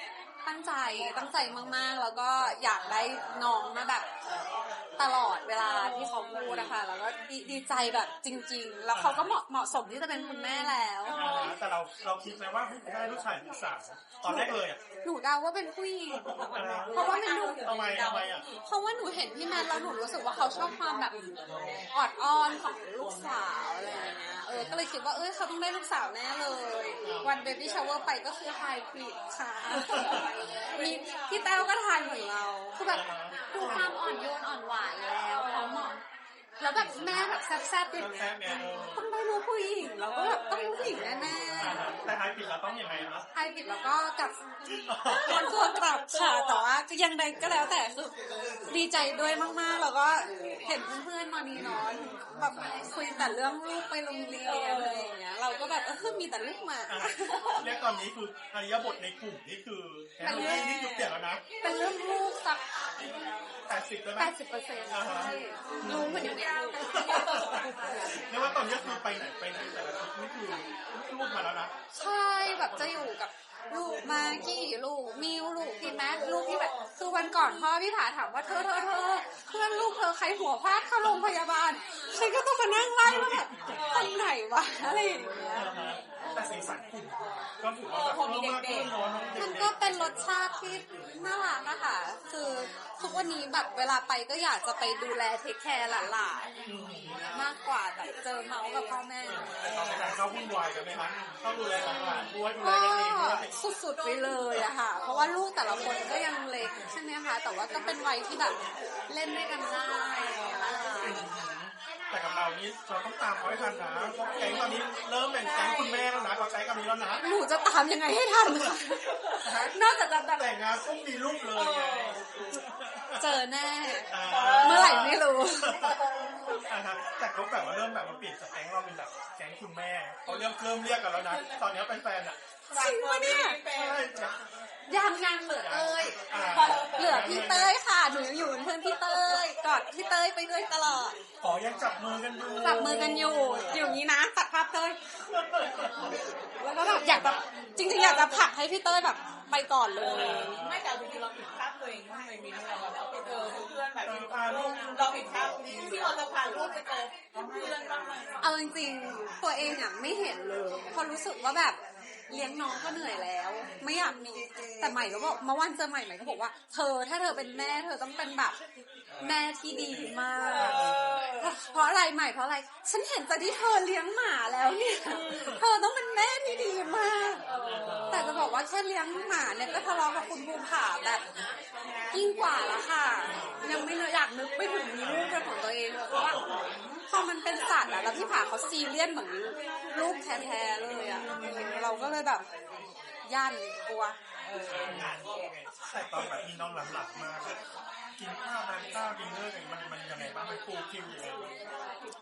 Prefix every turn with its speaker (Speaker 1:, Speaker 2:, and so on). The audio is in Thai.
Speaker 1: ตั้งใจตั้งใจมากๆ แล้วก็อยากได้น้องมาแบบตลอดเวลาที่เขาพูดนะคะแล้วก็ดีดีใจแบบจริง ๆ แล้วเขาก็เหมาะเหมาะสมที่จะเป็นคุณแม่แล้ว
Speaker 2: อ่าแต่เราเราคิดไหมว่าได้ลูกชายหรือสาวตอนแรกเลยอะ
Speaker 1: หนูเดาว่าเป็นผู้หญิงเพราะว่ามันดู
Speaker 2: ทำไมทำไมอะ
Speaker 1: เพราะว่าหนูเห็นพี่แมทแล้วหนูรู้สึกว่าเขาชอบความแบบออดอ้อนของลูกสาวอะไรอย่างเงี้ยเออก็เลยคิดว่าเอ้ยเขาต้องได้ลูกสาวแน่เลย วันเบบี้ชาวเวอร์ไปก็คือไฮบริดค่ะ มีพี่แต้วก็ทานเหมือนเราคือแบบดูความอ่อนโยนอ่อนหวานแล้วเขาเหมาะแล้วแบบแม่แบบแซ่บๆอย่างเงี้ย
Speaker 2: แซ่บๆเนี่ย
Speaker 1: ต้อง ได้ลูกผู้หญิงเราก็แบบต้องผู้หญิงแน่
Speaker 2: อ่า
Speaker 1: ๆ
Speaker 2: ฮะแต่ท้ายปิดเราต้องยังไงนะ
Speaker 1: ไอปิดแล้วก็กลับมันตัวกลับค่ะแต่ว่าก็ยังใดก็แล้วแต่คือดีใจด้วยมากๆ แล้วก็เห็นเพื่อนๆมานีเนอนแบบคุยแต่เรื่องลูกไปโรงเรียนอะไรอย่างเงี้ย เราก็แบบเออมีแต่ลูกมา
Speaker 2: อะเรียกตอนนี้คืออริยบทในกลุ่มนี่คือแค่นี้นี่ยุบเปลี่ยนแล้วนะ
Speaker 1: เป็นเรื่องลูกสัก
Speaker 2: แปดสิบแล้วไหม
Speaker 1: แปดสิบเปอร์เซ็นต์ใช่รู้เหมือนอยู่ในลูก
Speaker 2: เรียกว่าตอนนี้คือไปไหนไปไหนแต่ละทริปนี่คือลูกมาแล้วนะ
Speaker 1: ใช่แบบจะอยู่กับลูกมากี้ลูกมิวลูกพี่แม็กลูกพี่แบบคือวันก่อนพ่อพี่ผาถามว่าเธอเธอเธอเพื่อนลูกเธอใครหัวพลาดเข้าโรงพยาบาลฉันก็ต้องมานั่งไล่ว่าแบบคนไหนวะอะไรอย่างเงี้ย
Speaker 2: แต่สีสันกลุ่มก็ถือว่าแบบเพิ่มมากขึ้นเนาะน้องเด็
Speaker 1: มันก็เป็นรสชาติที่น่ารักอะค่ะ คือทุกวันนี้แบบเวลาไปก็อยากจะไปดูแลเทคแคร์หลานๆมากกว่าแบบเจอเมาส์กับพ่อแม่
Speaker 2: เราในการเข้าวุ่นวายกันไหมคะเข้าดูแลหลานๆด้วยดูแล
Speaker 1: ก็
Speaker 2: กันเองด้วย
Speaker 1: สุดๆไปเลยอะค่ะ เพราะว่าลูกแต่ละคนก็ยังเล็กใช่ไหมคะ แต่ว่าก็เป็นวัยที่แบบเล่นด้วยกันได้อะไรอย่างเงี้ยค่ะ
Speaker 2: แต่กับเรานี่เราต้องตามเขาให้ทันนะเพราะแก๊งตอนนี้เริ่มเป็นแก๊งคุณแม่แล้วนะเขาใช้คำนี้แล้วนะ
Speaker 1: หนูจะตามยังไงให้ทันคะนอกจากจะแบบ
Speaker 2: แต่งงานต้องมีลูกเลยไง
Speaker 1: เจอแน่าเมื่อไหร่ไม่รู้
Speaker 2: อ่าฮะแต่เขาแบบว่าเริ่มแบบมาเปลี่ยนจากแก๊งเราเป็นแบบแก๊งคุณแม่เขาเริ่มเริ่มเรียกกันแล้วนะ ตอนนี้เป็นแฟนอะ
Speaker 1: จริงปะเนี่ย
Speaker 2: ใช่จ้ะ
Speaker 1: ยังยังเหลือเต้ย
Speaker 2: อ่า
Speaker 1: เหลือพี่เต้ยค่ะหนูยังอยู่เป็นเพื่อนพี่เต้ยกอดพี่เต้ยไปด้วยตลอด
Speaker 2: ขอยังจับมือกันอยู่
Speaker 1: จับมือกันอยู่อยู่อย่างนี้นะตัดภาพเต้ยแล้วก็แบบอยากแบบจริงๆอยากจะผลักให้พี่เต้ยแบบไปก่อนเลย
Speaker 3: ไม่แต่จริงๆเราผิดพลาดตัวเองบ้างไหมมีเราแบบไปเจอเพื่อนแบบมีพาลูกเราผิดพลาดที่เราจะพาลูกไปเจอเพื่อนบ้างไหม
Speaker 1: เอาจริงๆตัวเองอะไม่เห็นเลยเพราะรู้สึกว่าแบบ เลี้ยงน้องก็เหนื่อยแล้ว ไม่อยากมีแต่ใหม่ก็บอกเมื่อวันเจอใหม่ใหม่ก็บอกว่า เธอถ้าเธอเป็นแม่เธอต้องเป็นแบบแม่ที่ดีมากพอราะอะไรใหม่เพราะอะไร ฉันเห็นจากที่เธอเลี้ยงหมาแล้วเนี่ยเธอต้องเป็นแม่ที่ดีมาก แต่จะบอกว่าแค่เลี้ยงหมาเนี่ยก็ทะเลาะกับคุณภูผาแบบยิ่งกว่าแล้วค่ะ ยังไม่อยากนึกไม่ถึงมีลูกเป็นของตัวเองเลยเพราะว่าพอมันเป็นสัตว์อะแล้วพี่ผาเขาซีเรียสเหมือนลูกแท้ๆเลยอะเราก็เลยแบบย่านกลัว
Speaker 2: แต่ตอนแบบมีน้องหลับๆมากกินข้าวทานข้าวดินเนอร์เนี่ยมันมันยังไงบ้างมันฟูลฟิลยังไงบ้าง